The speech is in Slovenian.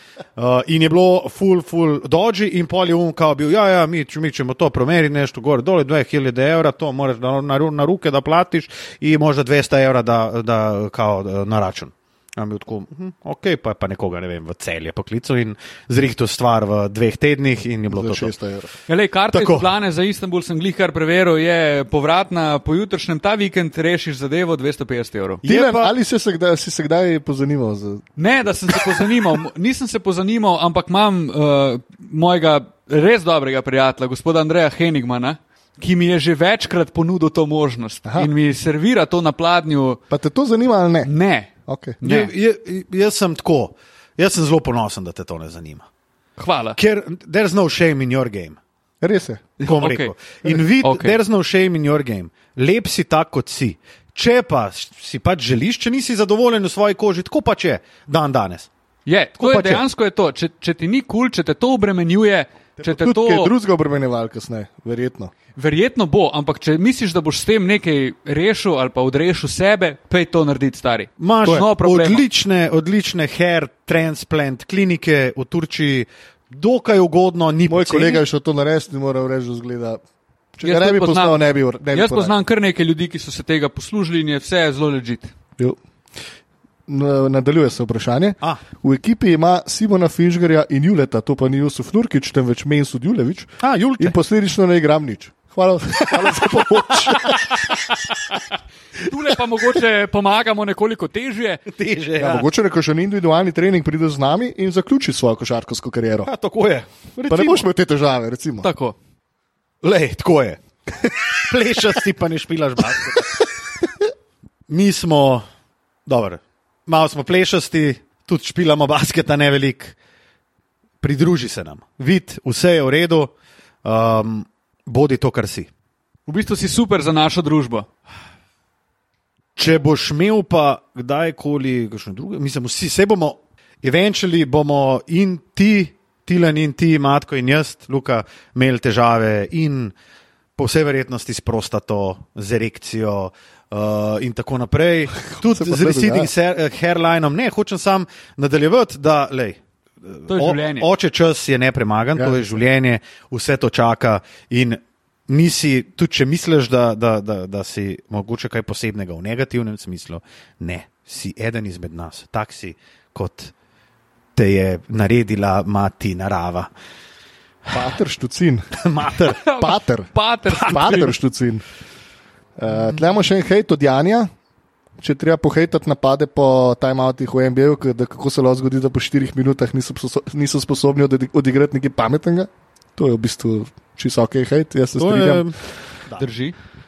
Uh, in je bilo full, full doji in pol je um kao bil, ja, ja, mi, če, mi ćemo to promeriti, nešto gore, dole 2000 evra, to moraš na, na, ru- na ruke da platiš i možda 200 evra da, da kao eh, na račun. Ja, mi tako, hm, ok, pa je pa nekoga, ne vem, v celje poklical in zrihtel stvar v dveh tednih in je bilo to. Za to. 600 evrov. Ja, lej, karta Tako. Tako. iz Ljubljane za Istanbul sem glih kar preveril, je povratna pojutrišnjem, ta vikend rešiš zadevo 250 evrov. Je Tilen, pa- ali si se kdaj, si se kdaj pozanimal za Ne, da sem se pozanimal, m- nisem se pozanimal, ampak imam uh, mojega res dobrega prijatelja, gospoda Andreja Henigmana, ki mi je že večkrat ponudil to možnost Aha. in mi servira to na pladnju. Pa te to zanima ali ne? Ne, Okay. Je, ne. je, jaz sem tako, jaz sem zelo ponosen, da te to ne zanima. hvala. Ker there's no shame in your game. Res je. Kom Okej. rekel. In vid, okay. Okej. there's no shame in your game. Lep si tak, kot si. Če pa si pač želiš, če nisi zadovoljen v svoji koži, tako pač je dan danes. Je, tako pač je pa če. dejansko je to. Če, če ti ni kul, cool, če te to obremenjuje, če te Tudi to... kaj to drugega obremenjeval kasneje, verjetno. verjetno bo, ampak če misliš, da boš s tem nekaj rešil ali pa odrešil sebe, pej to narediti, stari. Imaš no problem. odlične, odlične hair transplant klinike v Turčiji, dokaj ugodno, ni Moj poceni. kolega je šel to narediti in moral reči, da zgleda. Če Jaz ga ne bi tudi poznam- poznal, ne bi ne bi Jaz porabil. poznam kar nekaj ljudi, ki so se tega poslužili in je vse zelo ležit. Jo. Na- Nadaljuje se vprašanje. A. V ekipi ima Simona Finžgarja in Juleta, to pa ni Jusuf Nurkič, temveč Mensu Djulevič. A, Julke. In posledično ne igram nič. Hvala, hvala za pomoč. Tule pa mogoče pomagamo nekoliko težje. Teže, Ja, ja. mogoče neko še en individualni trening pride z nami in zaključi svojo košarkarsko kariero. Ja, tako je. Pa ne Recimo. boš imel te težave, recimo. Tako. Lej, tako je. Plešasti pa ne špilaš basketa. Mi smo, dobro, malo smo plešasti, tudi špilamo basketa ne veliko. Pridruži se nam, vid, vse je v redu, um, bodi to, kar si. V bistvu si super za našo družbo. Če boš imel pa kdajkoli, kakšno drugo, mislim, vsi se bomo, eventually bomo in ti, Tilan in ti, Matko in jaz, Luka, imeli težave in po vsej verjetnosti s prostato, z erekcijo. Uh, in tako naprej, Se tudi pa z to receding dogaja. ser- eh, hairlinom. Ne, hočem sam nadaljevati, da lej, To je o- življenje. oče čas je nepremagan, ja. Ja. to je življenje, vse to čaka. In nisi, tudi če misliš, da, da, da, da si mogoče kaj posebnega v negativnem smislu, ne, si eden izmed nas, tak si kot te je naredila mati narava. Pater štucin. Mater, Pater. Pater, Pater štucin. Uh, Tlemo še en hejt od Janja. Če treba pohejtati napade po timeoutih v NBA, -ju, da kako se lahko zgodi, da po štirih minutah niso, sposo- niso sposobni odedi- odigrati nekaj pametnega, to je v bistvu čisto ok hejt, jaz se to je, strinjam. drži.